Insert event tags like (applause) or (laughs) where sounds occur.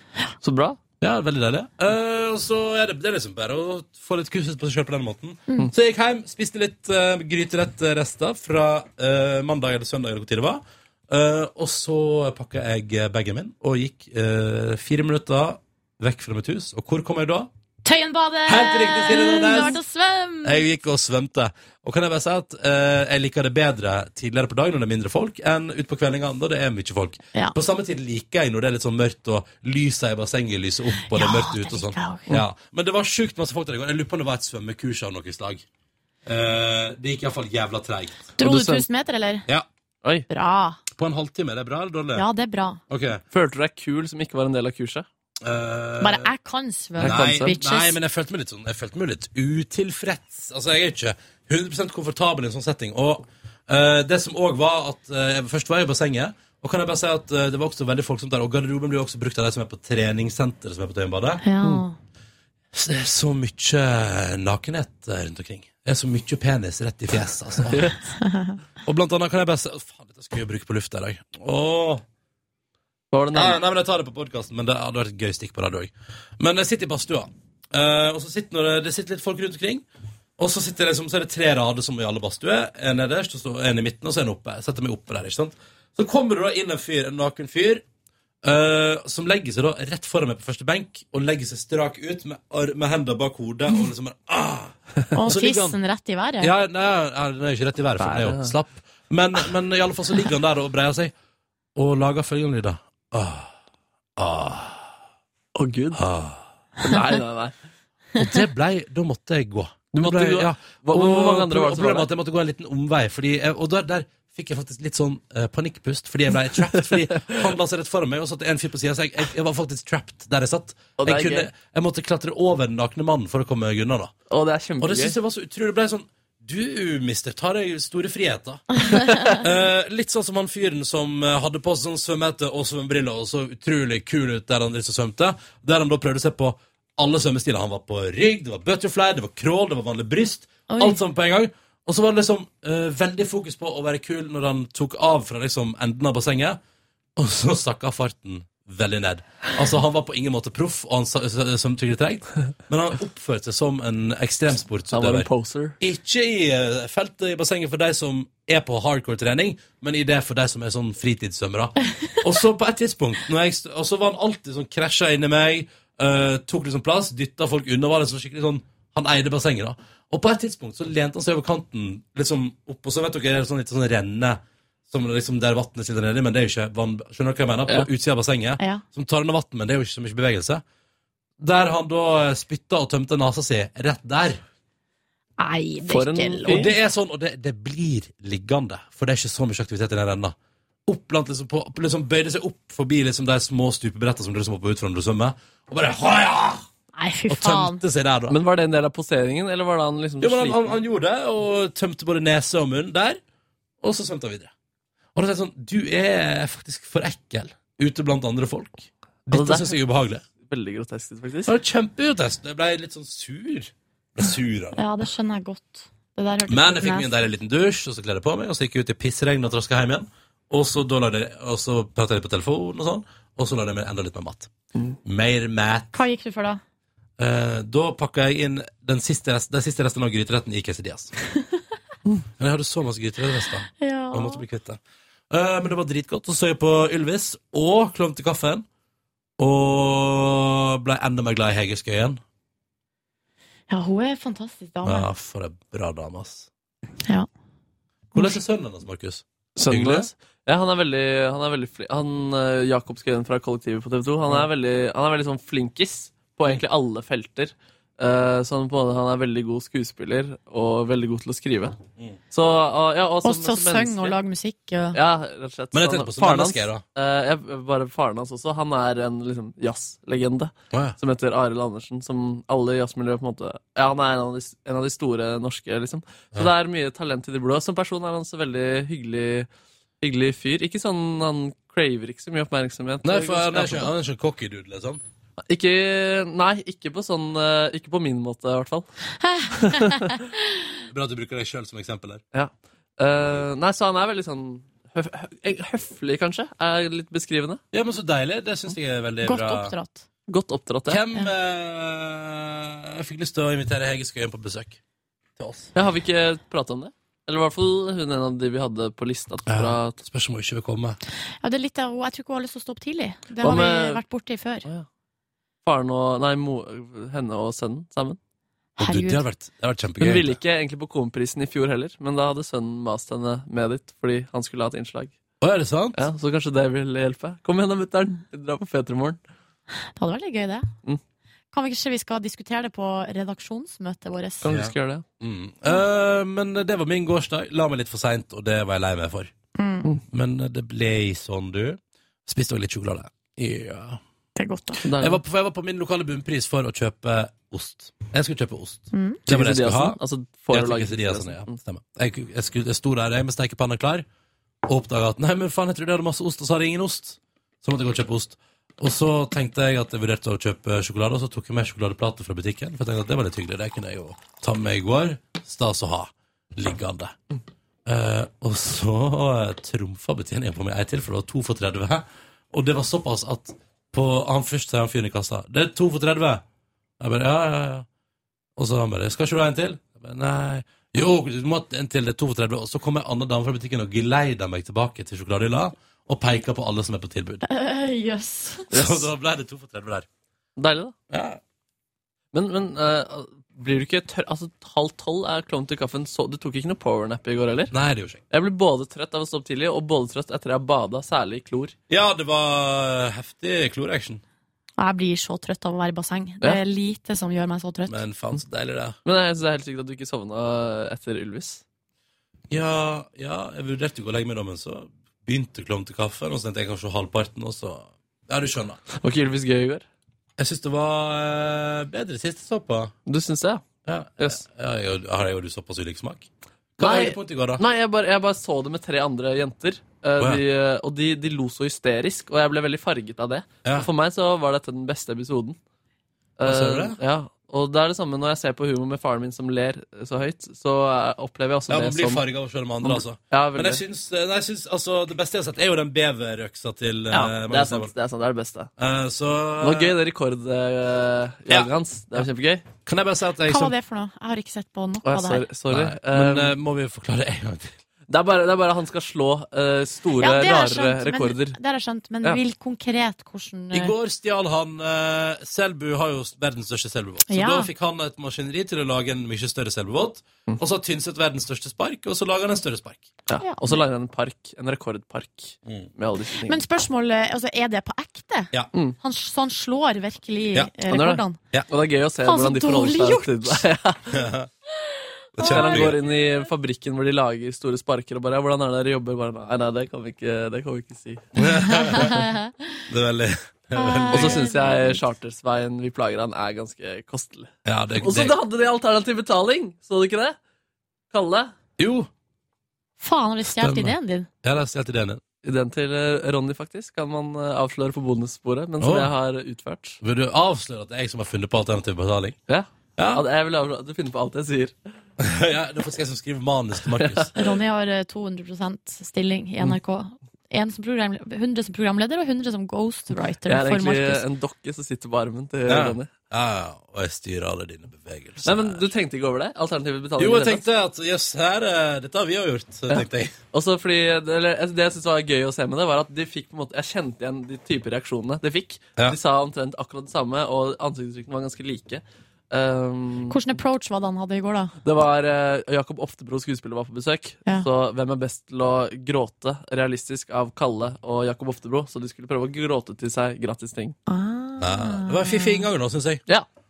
Så bra. Ja, veldig deilig. Eh, og så er det, det er liksom bare å få litt kursus på seg sjøl på den måten. Mm. Så jeg gikk hjem, spiste litt uh, gryterettrester fra eh, mandag eller søndag, eller hvor tid det var. Eh, og så pakka jeg bagen min og gikk eh, fire minutter vekk fra mitt hus. Og hvor kom jeg da? Tøyenbadet! Helt riktig, Silje Nordnes. Eh, Du har vært og svømt! Jeg gikk og svømte. Og kan jeg bare si at eh, jeg liker det bedre tidligere på dagen når det er mindre folk, enn utpå kveldingene når det er mye folk. Ja. På samme tid liker jeg når det er litt sånn mørkt, og lysa i bassenget lyser opp, og det er mørkt ute og sånn. Ja. Men det var sjukt masse folk der i går. Jeg lurer på om det var et svømmekurs av noe slag. Eh, det gikk iallfall jævla treigt. Dro du 1000 meter, eller? Ja. Bra. På en halvtime. Er det bra eller dårlig? eh, Ja, det er bra. Følte du deg kul som ikke var en del av kurset? Bare jeg kan svømme, Nei, bitches. nei, men jeg følte meg litt sånn Jeg følte meg litt utilfreds. Altså, jeg er ikke 100 komfortabel i en sånn setting. Og eh, det som òg var at eh, jeg Først var jeg i bassenget, og kan jeg bare si at eh, det var også veldig folksomt der. Og garderoben blir jo også brukt av de som er på treningssenteret som er på Tøyenbadet. Ja. Mm. Så det er så mye nakenhet eh, rundt omkring. Det er så mye penis rett i fjeset, (laughs) altså. og blant annet kan jeg bare si Å, Faen, dette skal jeg jo bruke på lufta i dag. Åh. nei, nei, men jeg tar det på podkasten, men det hadde vært et gøy stikk på radio òg. Men jeg sitter i badstua, eh, og så sitter når det, det sitter litt folk rundt omkring. Og så, sitter det, liksom- så er det tre rader som i alle badstuer. En nederst, og så en i midten, og så en oppe. Jeg setter meg oppe der, ikke sant? Så kommer det da inn en fyr, en naken fyr, eh, som legger seg da rett foran meg på første benk, og legger seg strak ut med, ar- med hendene bak hodet, og liksom bare ah! Og Så ligger han- tissen rett i været. ja, nei, ja, den er jo ikke rett i været, for den er Nei, jo ja. slapp. Men, men i alle fall så ligger han der og breier seg, og lager følgende lyder. Åh, åh, Å, gud. åh. Nei, nei, nei. (laughs) Og det blei, da måtte jeg gå. Du måtte Det ble- gå? Ja. Hva- Og, hvor mange andre var og det som var problemet der? at jeg måtte gå en liten omvei, fordi jeg, og der, der fikk jeg faktisk litt sånn eh, panikkpust, fordi jeg ble trapped, (laughs) fordi han la seg rett foran meg, og så satt det en fyr på siden, så jeg, jeg, jeg var faktisk trapped der jeg satt. Og det Jeg, er kunne, gøy. jeg måtte klatre over den nakne mannen for å komme meg unna da. Å, det er kjempegøy. Og det synes jeg var så utrolig. Det ble sånn Du, mister, tar deg store friheter. Eh, litt sånn som han fyren som eh, hadde på seg sånn svømmehette og svømmebriller og så utrolig kul ut der han drev og svømte. Der han da prøvde å se på alle svømmestiler. Han var på rygg, det var butterfly, det var crawl, det var vanlig bryst. Oi. Alt sammen på en gang. Og så var det liksom eh, veldig fokus på å være kul når han tok av fra liksom enden av bassenget. Og så sakka farten veldig ned. Altså Han var på ingen måte proff, og han sa- s- som tydelig trengt, men han oppførte seg som en Han var ekstremsportsutøver. en poser. Ikke i eh, feltet i bassenget for de som er på hardcore trening, men i det for de som er sånn (laughs) fritidssvømmere. Og så på et tidspunkt når jeg, st- Og så var han alltid sånn krasja inni meg, eh, tok liksom plass, dytta folk unna. Var liksom skikkelig sånn Han eide bassenget, da. Og på et tidspunkt så lente han seg over kanten, liksom opp, og så vet dere, det er sånn litt sånn renne som liksom der vannet sitter nedi, men det er jo ikke vann Skjønner dere hva jeg mener? På Ja. utsida av bassenget. Ja. Som tar unna vann, men det er jo ikke så mye bevegelse. Der han da eh, spytta og tømte nesa si rett der. Nei, det For er en ikke Og lov. det er sånn, og det, det blir liggende, for det er ikke så mye aktivitet i den renna. Opp blant liksom, på, på liksom bøyde seg opp forbi liksom de små stupebrettene som du liksom må på ut fra når du svømmer, og bare «Haja!» Nei, fy Og faen. tømte seg der, da. Men var det en del av poseringen, eller var det han liksom Jo, men han, sliten? han, han gjorde det, og tømte både nese og munn der, og så svømte han videre. Og da tenkte jeg sånn, du er faktisk for ekkel ute blant andre folk. det der- Dette synes jeg er ubehagelig. Veldig grotesk, Det faktisk. var kjempeutest. Jeg ble litt sånn sur. Ble sur av det. Ja, det skjønner jeg godt. Det der hørtes Men jeg fikk ut meg en nes. deilig liten dusj, og så kledde jeg på meg, og så gikk jeg ut i pissregn og traska hjem igjen. Og så, da lagde jeg, og så pratet jeg litt på telefonen og sånn, og så lagde jeg meg enda litt mer mat. Mer mat. Hva gikk du for, da? Eh, da pakka jeg inn den siste, rest, den siste resten av gryteretten i (laughs) quesadillas. Men jeg hadde så masse gryterester, Ja. og jeg måtte bli kvitt det. Eh, men det var dritgodt. Så så jeg på Ylvis og klovn til kaffen, og ble enda mer glad i Hegerskøyen. Ja, hun er en fantastisk dame. Ja, Ah, for ei bra dame, ass. Ja. Hvordan er sønnen hennes, Markus? Sønnen Hyggelig? vår? Ja, han er veldig, han er veldig flink. Han, eh, Jakob Skøyen fra Kollektivet på TV 2, han er veldig, han er veldig sånn flinkis på egentlig alle felter. Eh, så han, på en måte, han er veldig god skuespiller, og veldig god til å skrive. Mm. Så, og- ja, og Og som- så som syng menneske- og lag musikk. Og... Ja, rett og slett. Men jeg Så tenkte han- på sånn, som faren menneske, hans, eh, jeg- bare faren hans også. Han er en liksom, jazzlegende som heter Arild Andersen. Som alle i jazzmiljøet på en måte Ja, han er en av de, en av de store norske, liksom. Så det er mye talent i det blå. Som person er han så veldig hyggelig, hyggelig fyr. Ikke sånn han craver ikke så mye oppmerksomhet. Nei, for han er ikke, han er ikke en cocky dude, liksom. Ikke, nei, ikke på sånn eh, Ikke på min måte, i hvert fall. Bra at du bruker deg sjøl som eksempel her. Ja. Eh, nei, så han er veldig sånn høf hø- høflig, kanskje. Er litt beskrivende. Ja, men så deilig. Det syns jeg er veldig Godt bra. oppdratt. Godt oppdratt, ja. Hvem eh, Jeg fikk lyst til å invitere Hege Skøyen på besøk til oss. ja. Har vi ikke prata om det? Eller i hvert fall hun en av de vi hadde på lista. Fra... Spørs om hun ikke vil komme. Ja, det er litt av, jeg tror ikke hun har lyst til å stå opp tidlig. Det Hva har vi med- vært borti før. faren og Nei, mo, henne og sønnen sammen. Og du, det hadde vært, det hadde vært kjempegøy. Hun ville ikke egentlig på Komiprisen i fjor heller, men da hadde sønnen mast henne med dit fordi han skulle ha et innslag. Å, er det sant? Ja, Så kanskje det vil hjelpe. Kom igjen da, mutter'n. Vi drar på Fetermorgen. Det hadde vært litt gøy, det. Mm. Kan vi ikke vi skal diskutere det på redaksjonsmøtet vårt? Kan vi ikke gjøre det? Mm. Eh, men det var min gårsdag. La meg litt for seint, og det var jeg lei meg for. Mm. Men det ble sånn, du. Spiste også litt sjokolade. Ja. Det er godt, da. Jeg var, på, jeg var på min lokale bunnpris for å kjøpe ost. Jeg skulle kjøpe ost. Mm. Det var det jeg skulle ha. Sidiasen? Altså, får Ja, du lage Trikke Sidiasen, ja. Stemmer. Jeg, jeg, skulle, jeg sto der jeg med stekepanna klar og oppdaga at nei, men faen, jeg trodde jeg hadde masse ost, og så hadde jeg ingen ost. Så måtte jeg gå og kjøpe ost. Og så tenkte jeg at jeg vurderte å kjøpe sjokolade, og så tok jeg med sjokoladeplate fra butikken. For jeg tenkte at det var litt hyggelig. Det kunne jeg jo ta med meg i går. Stas å ha liggende. Eh, og så eh, trumfa betjeningen på meg ei til, for det var to for 30. Og det var såpass at på, han først sier han fyren i kassa Det er to for 30. Jeg bare ja, ja, ja. Og så han bare 'Skal ikke du ha en til?' Jeg bare, Nei. Jo, du må ha en til. Det er 32. Og så kom ei anna dame fra butikken og geleida meg tilbake til sjokoladehylla og peika på alle som er på tilbud. Eh, (laughs) Jøss. (laughs) Så da ble det to for 30 der. Deilig, da. Men, men eh, blir du ikke tørr Altså, halv tolv er klovn til kaffen. Så, du tok ikke noe powernap i går heller? Nei, det gjorde jeg ikke. Jeg ble både trøtt av å stå opp tidlig, og både trøtt etter jeg bada, særlig i klor. Ja, det var eh, heftig kloreaction. Jeg blir så trøtt av å være i basseng. Det Ja. er lite som gjør meg så trøtt. Men faen, så deilig det er. Men jeg er helt sikker at du ikke sovna etter Ylvis. Ja, ja, jeg vurderte jo å legge meg da, men så begynte klovn til kaffen, og så tenkte jeg kanskje halvparten, og så Ja, du skjønner. Var ikke Ylvis gøy i går? Jeg syns det var eh, bedre sist jeg så på. Du syns det, ja? Ja, jeg, har jeg og du såpass ulik smak? Hva var Nei, høydepunktet i går, da? nei jeg, bare, jeg bare så det med tre andre jenter. Å, Eh, ja. de, eh, og de, de lo så hysterisk, og jeg ble veldig farget av det. Ja. Og for meg så var dette den beste episoden. Hva sa du Eh, det? Ja, og det er det samme når jeg ser på humor med faren min som ler så høyt. Så eh, opplever jeg også Ja, det man blir som farget av å se de andre, altså. Ja, veldig. Men jeg syns, nei, jeg syns altså, det beste jeg har sett, er jo den beverøksa til eh, ja, det, er Magnus sant, Devold. det er sant. Det er det beste. Eh, så Det var gøy, det rekordjaget Ja. hans. Det var kjempegøy. Kan jeg bare si at jeg Hva var det for noe? Jeg har ikke sett på noe Å, ja, av det her. sorry. sorry. Nei, men, Eh, eh, må vi forklare en gang til? Det er bare, det er bare han skal slå eh, store, Ja, det har rare jeg skjønt, men- rekorder. Det har jeg skjønt, men Ja. vil konkret hvordan I går stjal han eh, Selbu har jo verdens største selbubåt. Så Ja. da fikk han et maskineri til å lage en mye større selbubåt. Mm. Og så har Tynset verdens største spark, og så lager han en større spark. Ja. Og så lager han en park, en rekordpark, Mm. med alle disse eh, Men tingene. spørsmålet altså, er det på ekte? Ja. Mm. Han, så han slår virkelig Ja, eh, han gjør det. rekordene? Ja. Og det er gøy å se Faen, så hvordan de forholder dårlig seg til det. (laughs) Ja. Det er Når han kjempegøy. går inn i fabrikken hvor de lager store sparker og bare ja, 'Hvordan er det dere jobber?' Bare, nei, nei, det kan vi ikke, det kan vi ikke si. Det er veldig, det er veldig Og så syns jeg Chartersveien vi plager han, er ganske kostelig. ja, det, Og så det, da hadde de alternativ betaling, så du ikke det? Kalle. Jo, Faen, har de stjålet Stemmer. ideen din? jeg har stjålet ideen din. Ideen til eh, Ronny, faktisk, kan man eh, avsløre på bonussporet, men som Åh. jeg har utført. Vil du avsløre at det er jeg som har funnet på alternativ (laughs) betaling? Ja. At Jeg vil avsløre at du finner på alt jeg sier. ja, det er faktisk jeg som skriver manus til Markus. Ronny har eh, 200 stilling Mm. i NRK. En som program, 100 som programleder og 100 som ghostwriter Jeg er for egentlig Markus. en dokke som sitter på armen til Ja. Ronny. Ja, ja, og jeg styrer alle dine bevegelser. Nei, men Du tenkte ikke over det? Alternative betaling? Jo, jeg i det hele tatt? tenkte at jøss, her, eh, dette har vi jo gjort, tenkte jeg. Også fordi, eller, altså, Det jeg syntes var gøy å se med det, var at de fikk på en måte, jeg kjente igjen de typer reaksjonene de fikk. Ja. De sa omtrent akkurat det samme, og ansiktsuttrykkene var ganske like. Um, Hvilken approach var det han hadde i går, da? Det var eh, Jakob Oftebro, skuespiller, var på besøk. Ja. Så hvem er best til å gråte realistisk av Kalle og Jakob Oftebro? Så de skulle prøve å gråte til seg gratis ting. Ah. Ja, Det var en fiffig inngang nå, syns jeg. Ja.